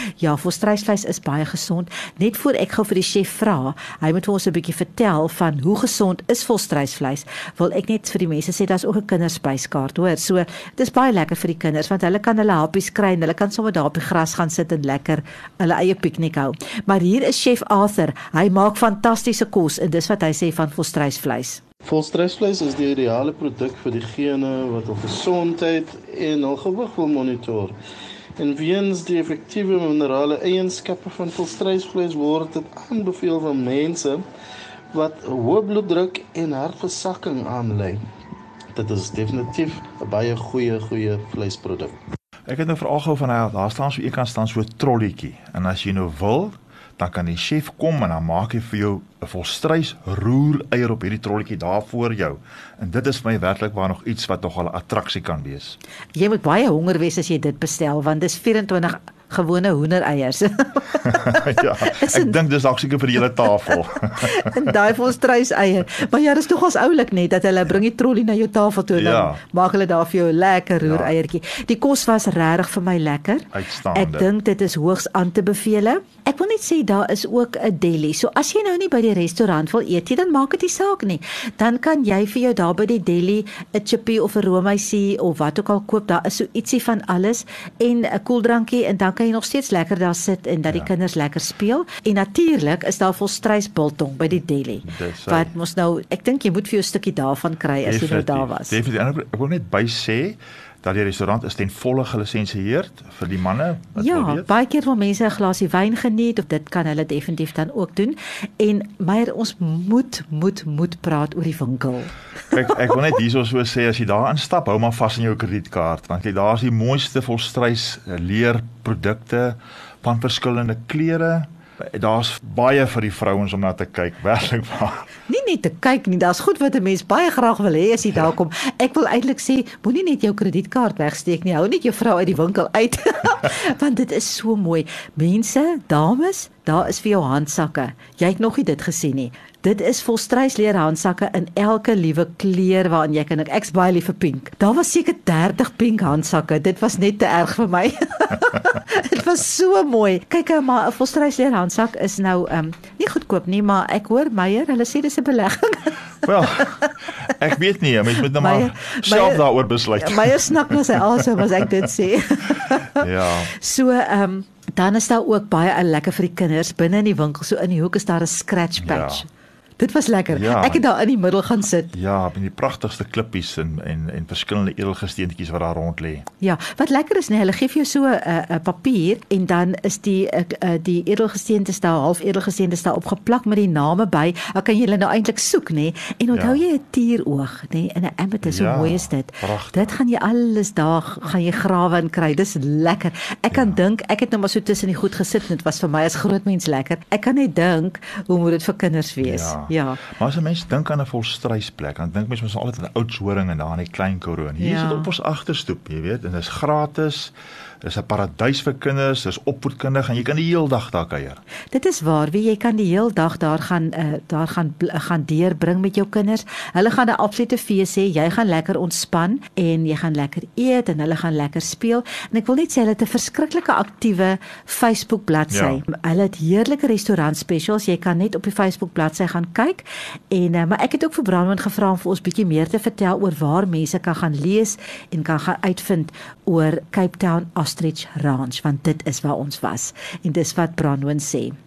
Ja, volstruisvleis is baie gesond. Net voor ek gou vir die chef vra, hy moet vir ons 'n bietjie vertel van hoe gesond is volstruisvleis. Wil ek net vir die mense sê daar's ook 'n kinderspyskaart, hoor. So, dit is baie lekker vir die kinders want hulle kan hulle happies kry en hulle kan sommer daar op die gras gaan sit en lekker hulle eie piknik hou. Maar hier is chef Arthur. Hy maak fantastiese kos en dis wat hy sê van volstruisvleis. Volstruisvleis is die ideale produk vir diegene wat hul gesondheid en hul gewig wil monitor. En weens die effektiewe minerale eienskappe van volstruisvleis word dit aanbeveel vir mense wat hoë bloeddruk en hartversakking aanlei. Dit is definitief 'n baie goeie goeie vleisproduk. Ek het nou veral gehou van hy daar staan so een kant staan so 'n trolletjie en as jy nou wil dan kan die chef kom en dan maak hy vir jou 'n volstruis roer eier op hierdie trolletjie daar voor jou. En dit is vir my werklik waar nog iets wat nog al 'n attraksie kan wees. Jy moet baie honger wees as jy dit bestel want dis 24 gewone hoendereiers. ja, ek dink dis dalk seker vir die hele tafel. en daai volstruis eier. Maar ja, dis tog ons oulik net dat hulle bring die trollie na jou tafel toe en ja. dan maak hulle daar vir jou 'n lekker roer eiertjie. Ja. Die kos was regtig vir my lekker. Uitstaande. Ek dink dit is hoogs aan te beveel. Ek wil net sê daar is ook 'n deli. So as jy nou nie by die restaurant wil eet nie, dan maak dit nie saak nie. Dan kan jy vir jou daar by die deli 'n chippy of 'n roomysie of wat ook al koop. Daar is so ietsie van alles en 'n koeldrankie en dan kan jy nog steeds lekker daar sit en dat die ja. kinders lekker speel. En natuurlik is daar volstruis biltong by die deli. Wat mos nou, ek dink jy moet vir jou 'n stukkie daarvan kry as jy nou daar was. Definitief. Ek wil net by sê dat die restaurant is ten volle gelisensieer vir die manne wat ja, wil weet. Ja, baie keer wil mense 'n glasie wyn geniet of dit kan hulle definitief dan ook doen. En maar ons moet moet moet praat oor die winkel. Kyk, ek wil net hierso so sê as jy daar instap, hou maar vas in jou kredietkaart want kyk daar's die mooiste volstruis leerprodukte van verskillende kleure daar's baie vir die vrouens om na te kyk, werklik waar. Nie net te kyk nie, daar's goed wat 'n mens baie graag wil hê as jy daar kom. Ek wil eintlik sê, moenie net jou kredietkaart wegsteek nie. Hou net jou vrou uit die winkel uit. Want dit is so mooi. Mense, dames, daar is vir jou handsakke. Jy het nog nie dit gesien nie. Dit is volstruisleer handsakke in elke liewe kleur waarin jy kan ek's baie lief vir pink. Daar was seker 30 pink handsakke. Dit was net te erg vir my. Dit was so mooi. Kyk eh, maar 'n volstruisleer handsak is nou ehm um, nie goedkoop nie, maar ek hoor Meyer, hulle sê dis 'n belegging. Wel. Ek weet nie, mens moet nou maar self daaroor besluit. Meyer snak na sy asem as ek dit sê. ja. So ehm um, dan is daar ook baie lekker vir die kinders binne in die winkel. So in die hoek is daar 'n scratch patch. Ja. Dit was lekker. Ja, ek het daar in die middel gaan sit. Ja, met die pragtigste klippies en en en verskillende edelgesteentjies wat daar rond lê. Ja, wat lekker is, nee, hulle gee vir jou so 'n uh, 'n uh, papier en dan is die uh, uh, die edelgesteente daar half edelgesteente daar opgeplak met die name by. Dan kan jy hulle nou eintlik soek, nê? Nee? En onthou ja. jy 'n tieroog, nê? Nee? En 'n amethyst, ja, hoe mooi is dit? Prachtig. Dit gaan jy alles daar gaan jy grawe en kry. Dis lekker. Ek kan ja. dink, ek het nou maar so tussen die goed gesit en dit was vir my as groot mens lekker. Ek kan net dink hoe moet dit vir kinders wees? Ja. Ja. Maar as 'n mens dink aan 'n volstruisplek, dan dink mens mos altyd aan 'n oud horing en daar in die klein koroon. Hier ja. is dit op ons agterstoep, jy weet, en dit is gratis. Dis 'n paradys vir kinders, dis opvoedkundig en jy kan die hele dag daar kuier. Dit is waar, wie jy kan die hele dag daar gaan uh, daar gaan gaan deurbring met jou kinders. Hulle gaan 'n absolute fees hê. Jy gaan lekker ontspan en jy gaan lekker eet en hulle gaan lekker speel. En ek wil net sê hulle het 'n verskriklike aktiewe Facebook bladsy. Ja. Hulle het heerlike restaurant specials. Jy kan net op die Facebook bladsy gaan kyk. En uh, maar ek het ook vir Brandon gevra om vir ons bietjie meer te vertel oor waar mense kan gaan lees en kan gaan uitvind oor Cape Town as Ostrich Ranch want dit is waar ons was en dis wat Brandon sê.